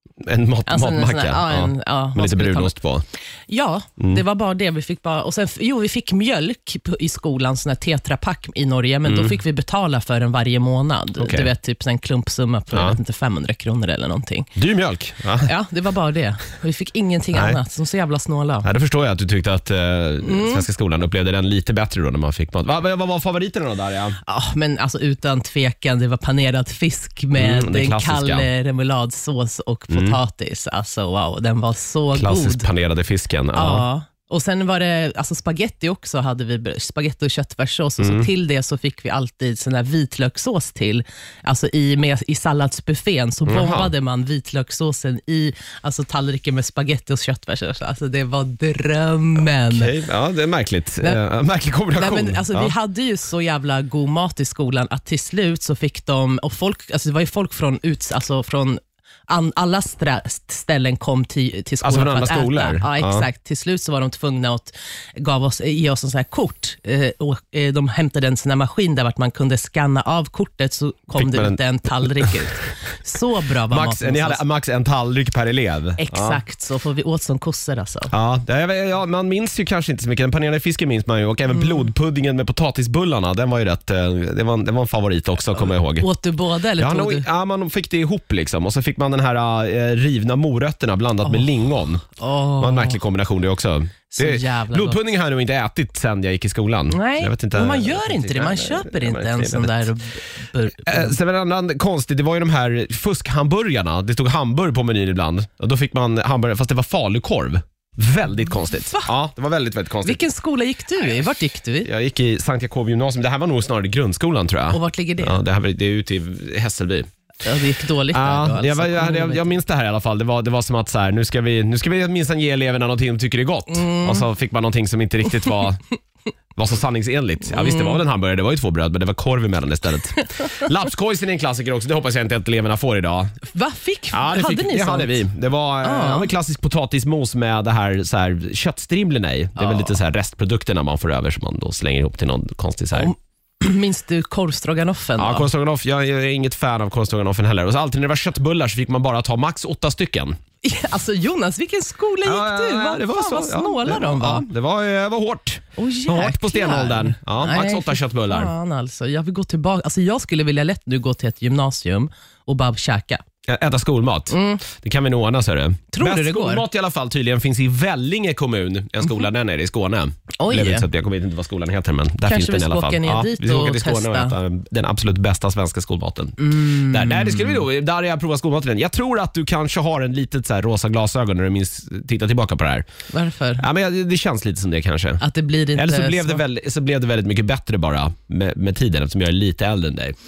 en mat, Alltså en sån matmacka. här- ja, en- ja, man med lite skulle ta med- brunost på. Ja, Mm. det var bara det. Vi fick bara, och sen, jo, vi fick mjölk på- i skolan, sån här tetrapack i Norge, men då fick vi betala för den varje månad. Mm. Okej. Du vet, typ en klumpsumma på Ja. jag vet inte, 500 kronor eller någonting. Dyr mjölk. Ja. Ja, det var bara det. Och Vi fick ingenting Nej. annat. De är så jävla snåla. Ja, då förstår jag att du tyckte att eh, Mm. svenska skolan upplevde den lite bättre då när man fick mat. Va, va, vad var favoriterna då Darja? Ja, men alltså utan tvekan, det var panerad fisk med Mm, den en klassiska. Mm. kall eh, remouladsås och potatis. Alltså wow, den var så Klassiskt god. panerade fisken. Ja. Ja. Och sen var det alltså spaghetti också, hade vi spaghetti och köttfärssås. Och Mm. så till det så fick vi alltid sån där vitlökssås till. Alltså i, med, i salladsbuffén så bombade man vitlökssåsen i alltså tallriken med spaghetti och köttfärssås. Alltså det var drömmen. Okej, ja, det är märkligt. Nej. Eh, märklig Nej, kombination. men, alltså, ja. Vi hade ju så jävla god mat i skolan att till slut så fick de, och folk, alltså, det var ju folk från, ut, alltså, från an, alla stra- ställen kom till, till skolan Alltså, från för andra att skolor? äta. Ja, Ja. exakt. Till slut så var de tvungna att gav oss, ge oss en sån här kort. Eh, och, eh, de hämtade en sån här maskin där vart man kunde scanna av kortet så kom Fick det man ut en tallrik ut. Så bra var Max, maten ni hos hade oss. max en tallrik per elev. Ja. Exakt så, får vi åt som kossor alltså. Ja, det- jag vet- ja, man minns ju kanske inte så mycket. Den panerade fisken minns man ju och Mm. även blodpuddingen med potatisbullarna. Den var ju rätt, eh, det var en, det var en favorit också kommer jag ihåg. Åt du båda eller Ja, tog nog, du? ja, man fick det ihop liksom och så fick man den här eh, rivna morötterna blandat med lingon. Det var en märklig kombination det också. Så jävla gott. blodpuddingen har jag nog inte ätit sen jag gick i skolan. Nej, jag vet inte, men man jag gör vet inte det. Man Nej, köper nej, inte nej, en nej, sån nej. där... Bur, Eh, Sen var det en annan konstig, det var ju de här fuskhamburgarna. Det stod hamburg på menyn ibland. Och då fick man hamburgare, fast det var falukorv. Väldigt konstigt. Va? Ja, det var väldigt, väldigt konstigt. vilken skola gick du i? Vart gick du i? Jag gick i Sankt Jakob gymnasium. Det här var nog snarare grundskolan tror jag. Och vart ligger det? Ja, det, här, var- det är ute i Hässelby. Ja, det gick dåligt där då, Ja, alltså. jag, var- jag, Kommer jag, jag inte. minns det här i alla fall. Det var, det var som att så här, nu ska vi, nu ska vi minsann ge eleverna någonting de tycker är gott. Mm. Och så fick man någonting som inte riktigt var, var så sanningsenligt. Ja, visst, det var väl en hamburgare, det var ju två bröd, men det var korv emellan istället. Lapskojsen är en klassiker också, det hoppas jag inte att eleverna får idag. Va, fick, Ja, det Hade fick, ni det sånt? hade vi. Det var, ah. det var klassisk potatismos med det här, så här köttstrimlorna i. Det är väl lite så här restprodukterna man får över som man då slänger ihop till någon konstig så här. Om- Minns du korvstroganoffen? Ja, då? korvstroganoff. Jag är inget fan av korvstroganoffen heller. Och så alltid när det var köttbullar så fick man bara ta max åtta stycken. alltså Jonas, vilken skola Ja, gick du? ja, Va, ja, det var fan så. vad Ja, snåla det- de Ja, var. det var, eh, var hårt. Åh, Hårt på jäklar. stenåldern. Ja, max Nej, åtta fy köttbullar. Fan, alltså. Jag vill gå tillbaka. Alltså, jag skulle vilja lätt nu gå till ett gymnasium och bara käka. Ä- Äta skolmat. Det kan vi nog ordna. Så är det. Mm. Tror du Bäst det går? Mhm. skolmat i alla fall tydligen finns i Vellinge kommun, en skola där nere i Skåne. Oj. Eller, jag vet inte, jag kommer inte vad skolan heter, men där Kanske finns vi den i alla ska fall. åka ner dit vi ska åka och till Skåne och testa. Mm. äta den absolut bästa svenska skolmaten. Där, där, det skulle vi nog, där har jag provat skolmaten. än. Jag tror att du kanske har en litet så här rosa glasögon när du minns, tittar tillbaka på det här. Varför? Ja, men jag- det känns lite som det kanske. Att det blir inte Eller så blev, det smak- väl, så blev det väldigt mycket bättre bara med, med tiden eftersom jag är lite äldre än dig.